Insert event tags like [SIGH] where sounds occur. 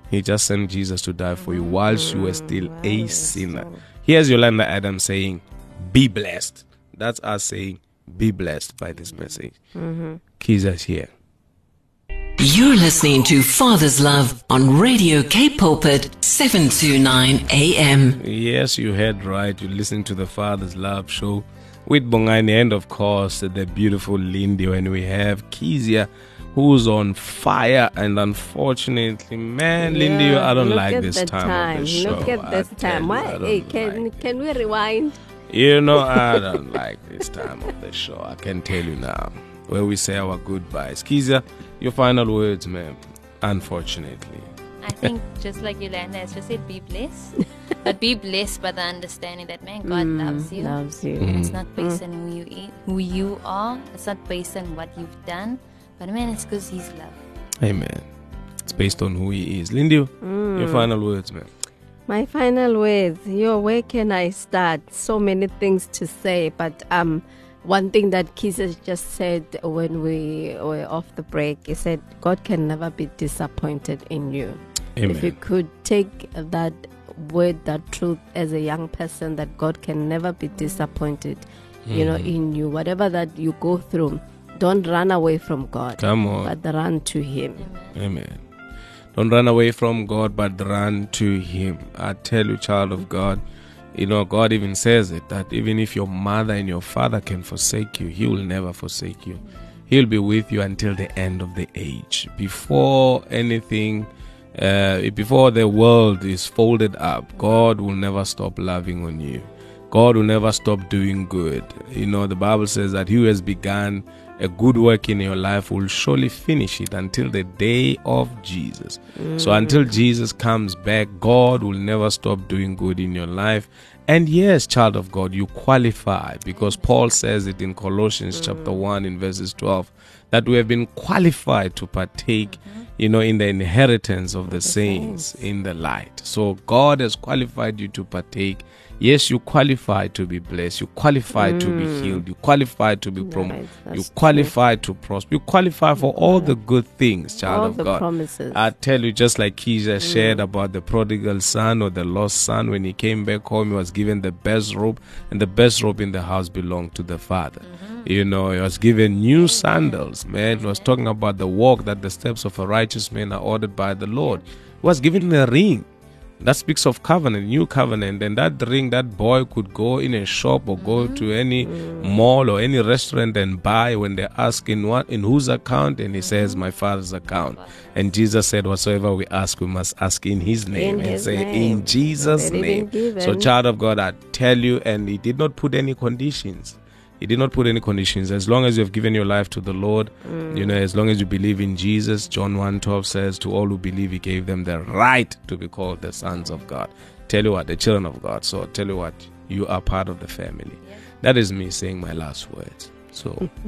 He just sent Jesus to die for you mm. whilst you were still a sinner. Here's Yolanda Adams saying, Be blessed. That's us saying, Be blessed by this message. Mm-hmm. Kiza's here. You're listening to Father's Love on Radio Cape Pulpit 729 AM. Yes, you heard right. You're listening to the Father's Love Show with Bongani and, of course, the beautiful Lindy. And we have Kizia, who's on fire. And unfortunately, man, Lindy, I don't like this the time, of the show. Look at this tell time. you, Why? Hey, can like can we rewind? You [LAUGHS] know, I don't like this time of the show. I can tell you now. Where we say our goodbyes. Kizia, your final words, ma'am. Unfortunately. I think [LAUGHS] just like Yolanda has just said, be blessed. but be blessed by the understanding that man, God mm, loves you. Loves you. It's not mm. based on who you eat, who you are. It's not based on what you've done. But man, it's because He's love. Amen. It's based on who he is. Lindy, Mm. your final words, ma'am. My final words. Yo, where can I start? So many things to say, but um, one thing that Kisa just said when we were off the break, he said, God can never be disappointed in you. Amen. If you could take that word, that truth as a young person, that God can never be disappointed, you know, Mm-hmm. in you. Whatever that you go through, don't run away from God, Come on. but run to Him. Amen. Don't run away from God, but run to Him. I tell you, child of God, you know, God even says it that even if your mother and your father can forsake you, He will never forsake you. He'll be with you until the end of the age. Before anything, uh, before the world is folded up, God will never stop loving on you. God will never stop doing good. You know, the Bible says that He who has begun a good work in your life will surely finish it until the day of Jesus. So mm. until Jesus comes back, God will never stop doing good in your life. And yes, child of God, you qualify because Paul says it in Colossians mm. chapter 1 in verses 12 that we have been qualified to partake, mm-hmm. you know, in the inheritance of the saints in the light. So God has qualified you to partake. Yes, you qualify to be blessed. You qualify to be healed. You qualify to be promoted. Right, you qualify to prosper. You qualify for all the good things, child All of the God. promises. I tell you, just like Keisha Mm. shared about the prodigal son or the lost son, when he came back home, he was given the best robe, and the best robe in the house belonged to the father. Mm-hmm. You know, he was given new sandals, man. He was talking about the walk that the steps of a righteous man are ordered by the Lord. He was given a ring. That speaks of covenant, new covenant. And that ring, that boy could go in a shop or go to any mall or any restaurant and buy when they ask in what in whose account, and he says, My father's account. And Jesus said, Whatsoever we ask, we must ask in his name. In and his say, name. In Jesus' name. So, child of God, I tell you, and he did not put any conditions. He did not put any conditions. As long as you have given your life to the Lord, you mm. know, as long as you believe in Jesus, John 1 12 says, To all who believe, he gave them the right to be called the sons of God. Tell you what, the children of God. So tell you what, you are part of the family. That is me saying my last words. So